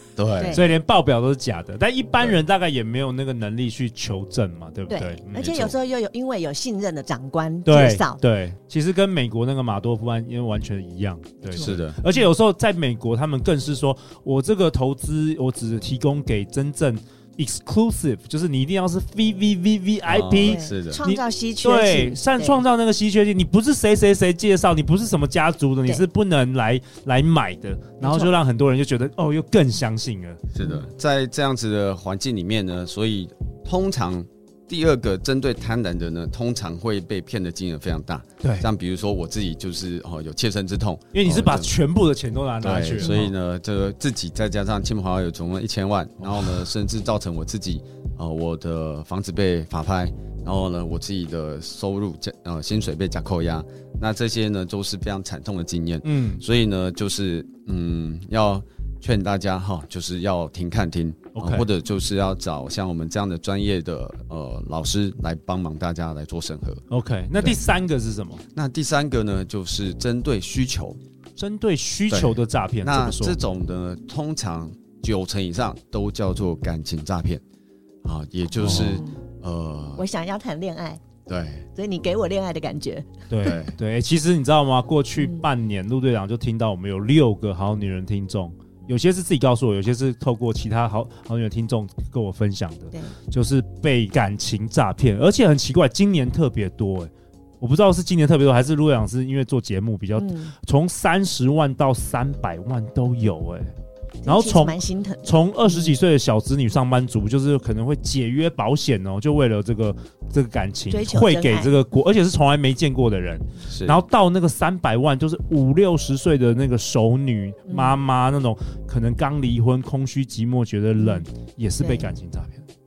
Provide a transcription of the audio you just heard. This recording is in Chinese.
对对所以连报表都是假的，但一般人大概也没有那个能力去求证嘛，对不对？对嗯而且有时候又有因为有信任的长官介对绍，对，其实跟美国那个马多夫案因为完全一样，对，是的，而且有时候在美国，他们更是说我这个投资我只提供给真正 exclusive，就是你一定要是 V V V V I 对哦 P，、是的创造稀缺对，性像对创造那个稀缺性，你不是谁谁谁介绍，你不是什么家族的，你对是不能来来买的，然后就让很多人就觉得哦，又更相信了。是的，在这样子的环境里面呢，所以通常第二个针对贪婪的呢，通常会被骗的金额非常大。对像比如说我自己就是哦有切身之痛，因为你是哦把这全部的钱都拿拿去对，了，所以呢，这个自己再加上亲朋好友总共一千万，然后呢，甚至造成我自己呃我的房子被法拍，然后呢我自己的收入加呃薪水被假扣押，那这些呢都是非常惨痛的经验。嗯所以呢，就是嗯，要劝大家哈，就是要听看听 OK 啊或者就是要找像我们这样的专业的呃老师来帮忙大家来做审核。 ，OK，那对第三个是什么？那第三个呢，就是针对需求，针对需求的诈骗，怎那么说这？种呢，通常九成以上都叫做感情诈骗啊，也就是、哦呃，我想要谈恋爱，对所以你给我恋爱的感觉。对对对，其实你知道吗？过去嗯半年，陆队长就听到我们有六个好女人听众，有些是自己告诉我，有些是透过其他好好女人听众跟我分享的，对，就是被感情诈骗，而且很奇怪，今年特别多哎、我不知道是今年特别多，还是陆队长是因为做节目比较，嗯，从三十万到三百万都有哎、然后其实从蛮心疼的，从二十几岁的小子女上班族，就是可能会解约保险哦，就为了这个这个感情追，求会真给爱这个国，而且是从来没见过的人，是，然后到那个三百万，就是五六十岁的那个熟女嗯妈妈那种，可能刚离婚、空虚、寂寞、觉得冷，也是被对感情诈骗。